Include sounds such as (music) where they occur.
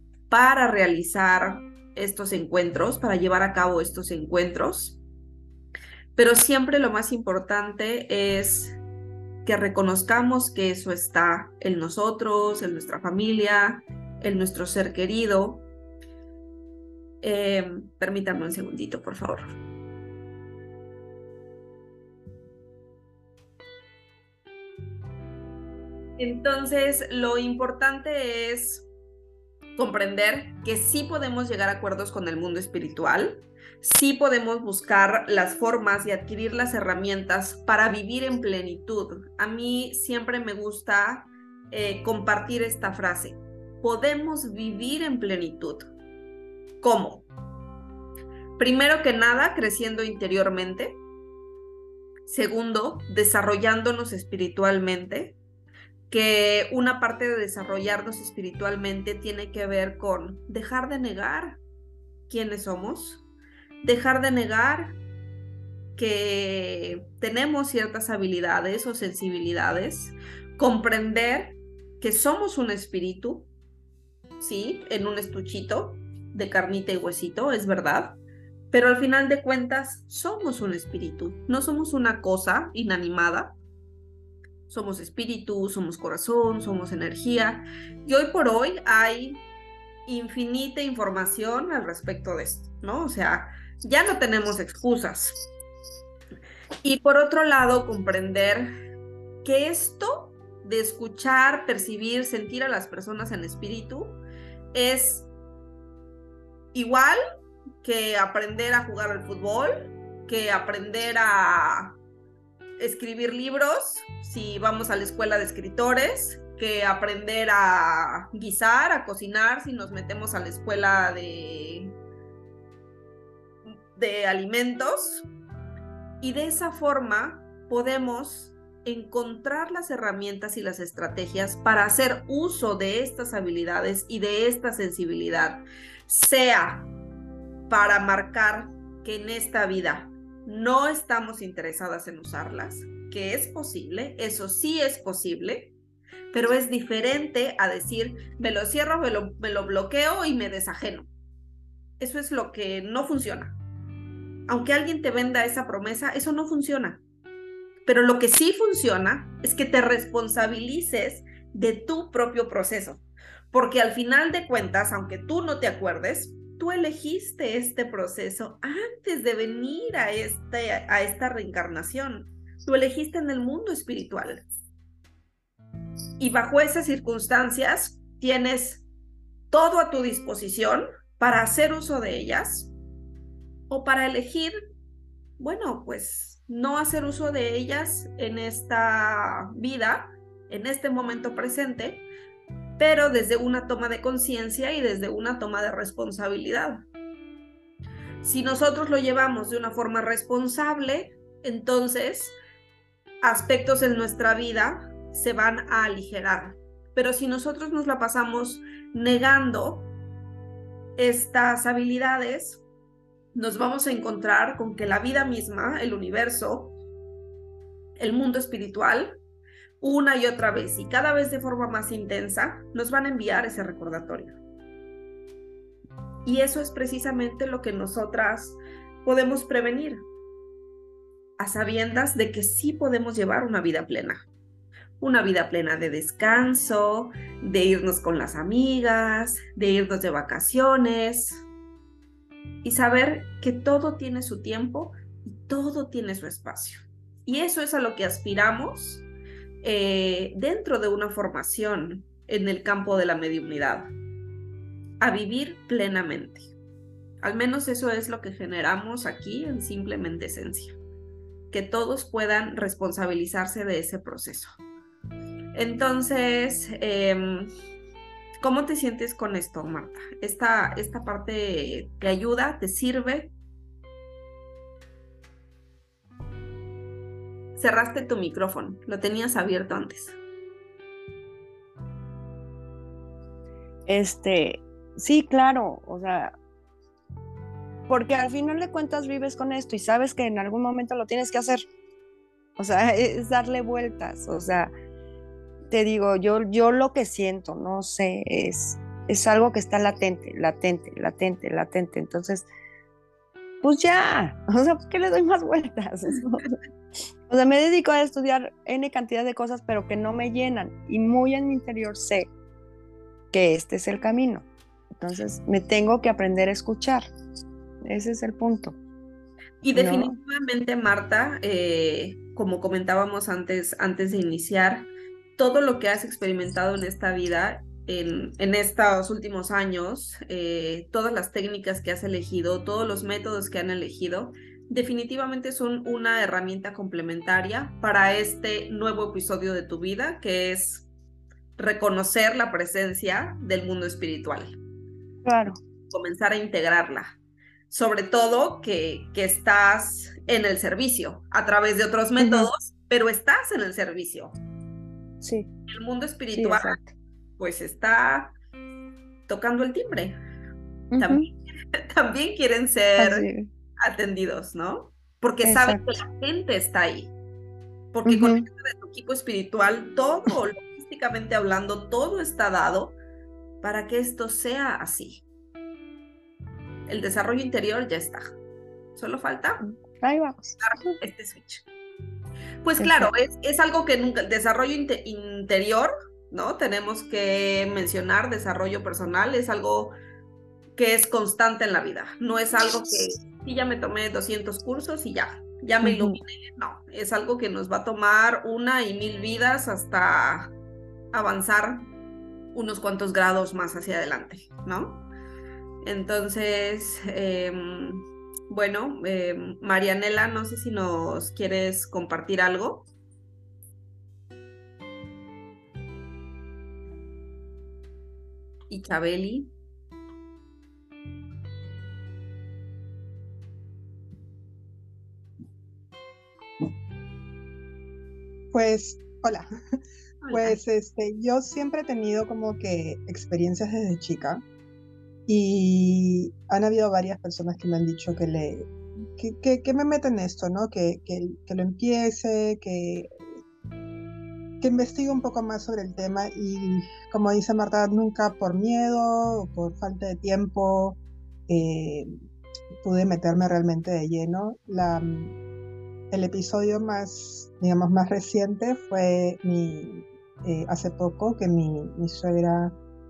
para realizar estos encuentros, para llevar a cabo estos encuentros. Pero siempre lo más importante es que reconozcamos que eso está en nosotros, en nuestra familia, en nuestro ser querido. Eh, permítanme un segundito, por favor. Entonces, lo importante es comprender que sí podemos llegar a acuerdos con el mundo espiritual, sí podemos buscar las formas y adquirir las herramientas para vivir en plenitud. A mí siempre me gusta eh, compartir esta frase. Podemos vivir en plenitud. ¿Cómo? Primero que nada, creciendo interiormente. Segundo, desarrollándonos espiritualmente que una parte de desarrollarnos espiritualmente tiene que ver con dejar de negar quiénes somos, dejar de negar que tenemos ciertas habilidades o sensibilidades, comprender que somos un espíritu, sí, en un estuchito de carnita y huesito, es verdad, pero al final de cuentas somos un espíritu, no somos una cosa inanimada, somos espíritu, somos corazón, somos energía. Y hoy por hoy hay infinita información al respecto de esto, ¿no? O sea, ya no tenemos excusas. Y por otro lado, comprender que esto de escuchar, percibir, sentir a las personas en espíritu es igual que aprender a jugar al fútbol, que aprender a escribir libros, si vamos a la escuela de escritores, que aprender a guisar, a cocinar, si nos metemos a la escuela de, de alimentos. Y de esa forma podemos encontrar las herramientas y las estrategias para hacer uso de estas habilidades y de esta sensibilidad, sea para marcar que en esta vida no estamos interesadas en usarlas, que es posible, eso sí es posible, pero es diferente a decir, me lo cierro, me lo, me lo bloqueo y me desajeno. Eso es lo que no funciona. Aunque alguien te venda esa promesa, eso no funciona. Pero lo que sí funciona es que te responsabilices de tu propio proceso. Porque al final de cuentas, aunque tú no te acuerdes, tú elegiste este proceso antes de venir a, este, a esta reencarnación. Tú elegiste en el mundo espiritual. Y bajo esas circunstancias tienes todo a tu disposición para hacer uso de ellas o para elegir, bueno, pues no hacer uso de ellas en esta vida, en este momento presente, pero desde una toma de conciencia y desde una toma de responsabilidad. Si nosotros lo llevamos de una forma responsable, entonces aspectos en nuestra vida se van a aligerar. Pero si nosotros nos la pasamos negando estas habilidades, nos vamos a encontrar con que la vida misma, el universo, el mundo espiritual, una y otra vez y cada vez de forma más intensa, nos van a enviar ese recordatorio. Y eso es precisamente lo que nosotras podemos prevenir, a sabiendas de que sí podemos llevar una vida plena. Una vida plena de descanso, de irnos con las amigas, de irnos de vacaciones y saber que todo tiene su tiempo y todo tiene su espacio. Y eso es a lo que aspiramos eh, dentro de una formación en el campo de la mediunidad, a vivir plenamente. Al menos eso es lo que generamos aquí en Simplemente Esencia, que todos puedan responsabilizarse de ese proceso. Entonces, em, ¿cómo te sientes con esto, Marta? ¿Esta, esta parte te ayuda, te sirve? Cerraste tu micrófono, lo tenías abierto antes. Este, sí, claro, o sea, porque al final de cuentas vives con esto y sabes que en algún momento lo tienes que hacer. O sea, (laughs) es darle vueltas, o sea, te digo, yo, yo lo que siento, no sé, es, es algo que está latente, latente, latente, latente. Entonces, pues ya, (laughs) o sea, ¿por qué le doy más vueltas? (laughs) O sea, me dedico a estudiar N cantidad de cosas, pero que no me llenan. Y muy en mi interior sé que este es el camino. Entonces, me tengo que aprender a escuchar. Ese es el punto. Y definitivamente, Marta, eh, como comentábamos antes, antes de iniciar, todo lo que has experimentado en esta vida, en, en estos últimos años, eh, todas las técnicas que has elegido, todos los métodos que han elegido, definitivamente son una herramienta complementaria para este nuevo episodio de tu vida, que es reconocer la presencia del mundo espiritual. Claro. Comenzar a integrarla. Sobre todo que, que estás en el servicio a través de otros métodos, pero estás en el servicio. Sí. El mundo espiritual, pues está tocando el timbre. también, (laughs) también, quieren ser atendidos, ¿no? Porque saben que la gente está ahí. Porque con el de tu equipo espiritual, todo, logísticamente hablando, todo está dado para que esto sea así. El desarrollo interior ya está. Solo falta Ahí vamos. este switch. Pues claro, es, es, algo que nunca, el desarrollo interior, ¿no? Tenemos que mencionar desarrollo personal, es algo que es constante en la vida, no es algo que y ya me tomé 200 cursos y ya, ya me iluminé. No, es algo que nos va a tomar una y mil vidas hasta avanzar unos cuantos grados más hacia adelante, ¿no? Entonces, em, bueno, em, Marianela, no sé si nos quieres compartir algo. Y Chabeli. Pues, (laughs) hola. Pues este, yo siempre he tenido como que experiencias desde chica y han habido varias personas que me han dicho que le que, que, me meten esto, ¿no? Que, que, que, lo empiece, que, que investigue un poco más sobre el tema y como dice Marta, nunca por miedo o por falta de tiempo eh, pude meterme realmente de lleno. La, el episodio más, digamos, más reciente fue eh, hace poco que mi, mi, suegra